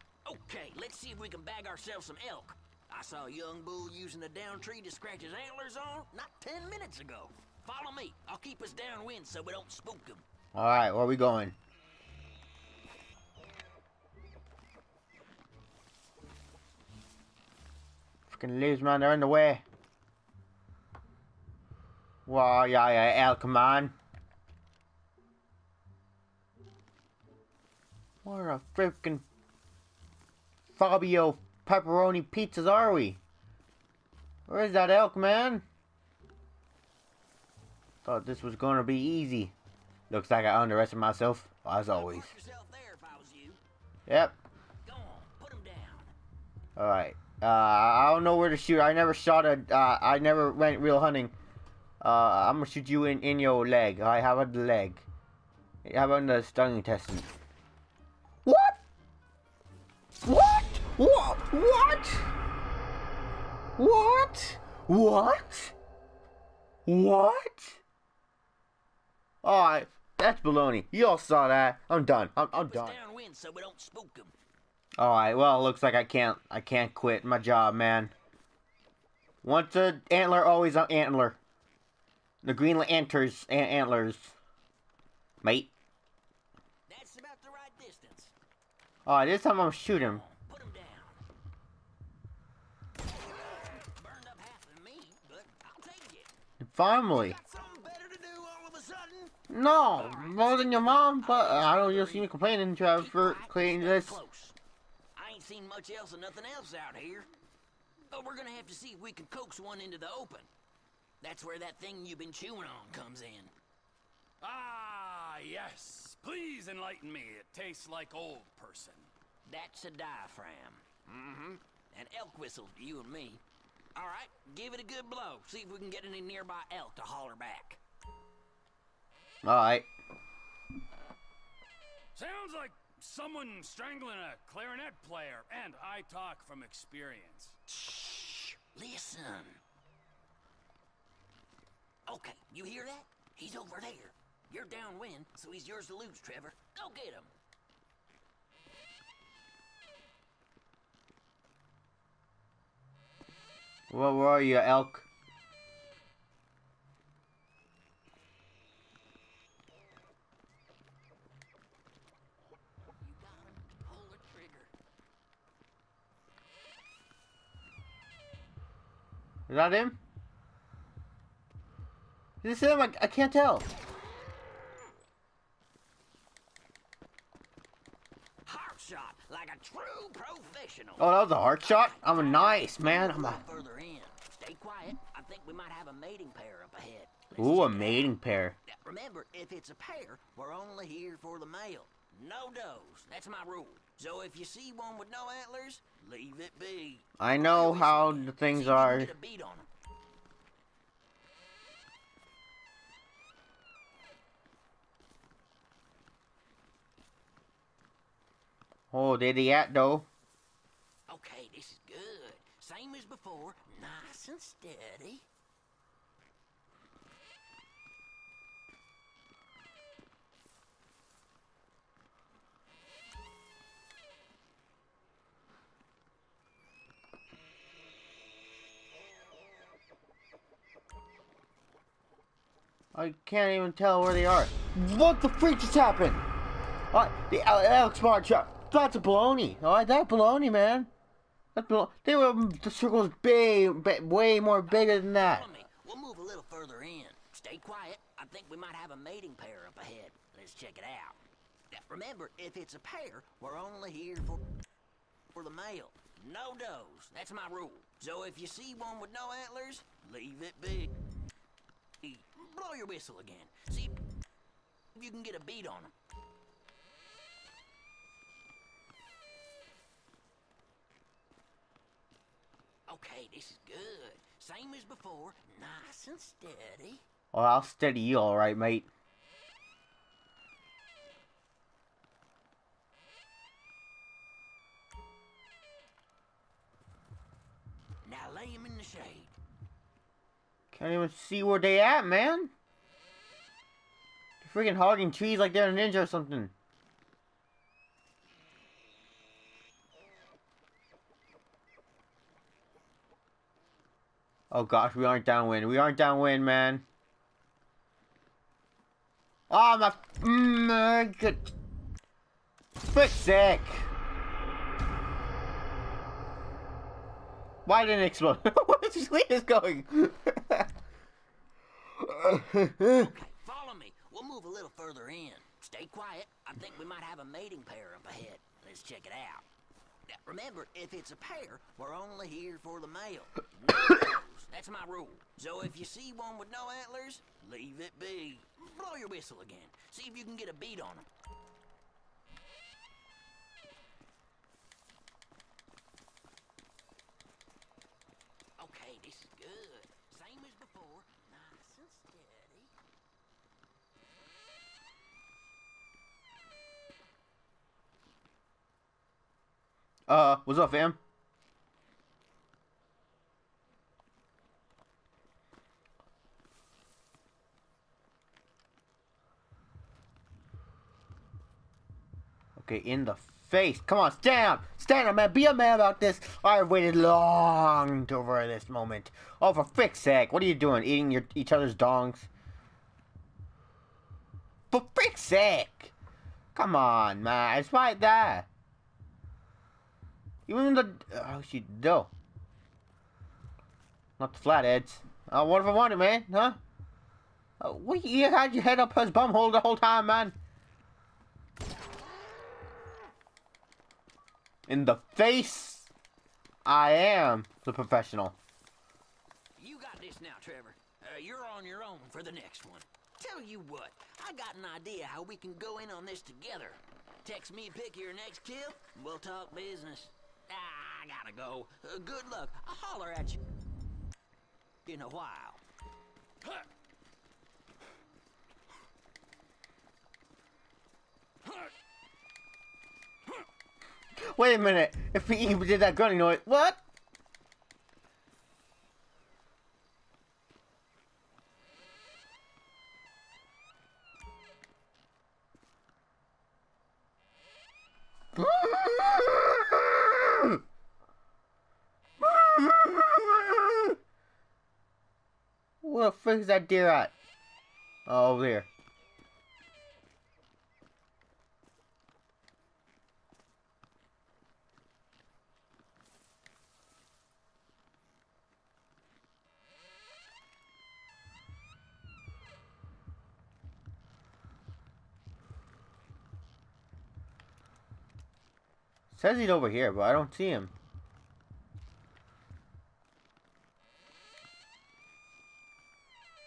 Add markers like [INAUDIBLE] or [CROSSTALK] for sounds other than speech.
Okay, let's see if we can bag ourselves some elk. I saw a young bull using a down tree to scratch his antlers on not ten minutes ago. Follow me. I'll keep us downwind so we don't spook them. Alright, where are we going? Freaking leaves, man, they're in the way. Well, yeah, yeah, El Command. What a freaking Fabio pepperoni pizzas are we? Where's that elk, man? Thought this was gonna be easy. Looks like I underestimated myself, as always. Yep. Alright. Uh, I don't know where to shoot. I never shot a, uh, I never went real hunting. Uh, I'm gonna shoot you in, in your leg. Alright, how about the leg? How about the stunning intestine? What? What? What? What? What? Alright, that's baloney. You all saw that. I'm done. I'm, I'm done. So we don't spook them. Alright, well, it looks like I can't, I can't quit my job, man. Once a antler, always an antler. The green antlers, an antlers. Mate. That's about the right distance. Alright, this time I'm shooting. Put him down. Burned up half of me, but I'll take it. Finally. Got something better to do all of a sudden? No, more than your mom, but I don't you'll see me complaining, Travis, for cleaning this. I ain't seen much else and nothing else out here. But we're gonna have to see if we can coax one into the open. That's where that thing you've been chewing on comes in. Ah, yes. Please enlighten me. It tastes like old person. That's a diaphragm. Mm-hmm. And elk whistle, to you and me. All right, give it a good blow. See if we can get any nearby elk to holler back. Alright. Sounds like someone strangling a clarinet player, and I talk from experience. Shh. Listen. Okay, you hear that? He's over there. You're downwind, so he's yours to lose, Trevor. Go get him. Where you, elk? You trigger. Is that him? Is this him? I, I can't tell. Heart shot like a true professional. Oh, that was a heart shot? I'm a nice, man. I'm a... Further in. Stay quiet. I think we might have a mating pair up ahead. Let's Ooh, a check it out. mating pair. Now, Remember, if it's a pair, we're only here for the male. No does. That's my rule. So if you see one with no antlers, leave it be. I know how the things See if you can are. Get a beat on 'em. Oh, did he at, though. Okay, this is good. Same as before. Nice and steady. I can't even tell where they are. What the freak just happened? Uh, the Al- Alex Smart shot. That's a baloney. Oh, that baloney, man. Baloney. They were um, the circle's big, ba- way more bigger than that. We'll move a little further in. Stay quiet. I think we might have a mating pair up ahead. Let's check it out. Remember, if it's a pair, we're only here for for the male. No does. That's my rule. So if you see one with no antlers, leave it be. Blow your whistle again. See if you can get a beat on them. Okay, this is good. Same as before. Nice and steady. Oh, I'll steady you, all right, mate. Now lay him in the shade. Can't even see where they at, man. They're freaking hogging trees like they're a ninja or something. Oh gosh, we aren't downwind. We aren't downwind, man. Oh my, mm, good. Frick sick. Why didn't it explode? Where's this lead going? Follow me. We'll move a little further in. Stay quiet. I think we might have a mating pair up ahead. Let's check it out. Now, remember, if it's a pair, we're only here for the male. [COUGHS] That's my rule. So if you see one with no antlers, leave it be. Blow your whistle again. See if you can get a beat on them. Okay, this is good. Same as before. Nice and steady. Uh, what's up, fam? Okay, in the face. Come on, stand up. Stand up, man. Be a man about this. I've waited long to over this moment. Oh, for frick's sake. What are you doing? Eating your each other's dongs? For frick's sake. Come on, man. It's right there. Even the... Oh, she do. Not the flatheads. Uh, what if I wanted, man? Huh? Uh, what, you had your head up his bum hole the whole time, man. In the face, I am the professional. You got this now, Trevor. Uh, you're on your own for the next one. tell you what, I got an idea how we can go in on this together. Text me a pic of your next kill, we'll talk business. I gotta go. Uh, good luck. I'll holler at you in a while. Wait a minute. If he even did that gunning noise, what? Is that deer at? Oh, over there. Says he's over here, but I don't see him.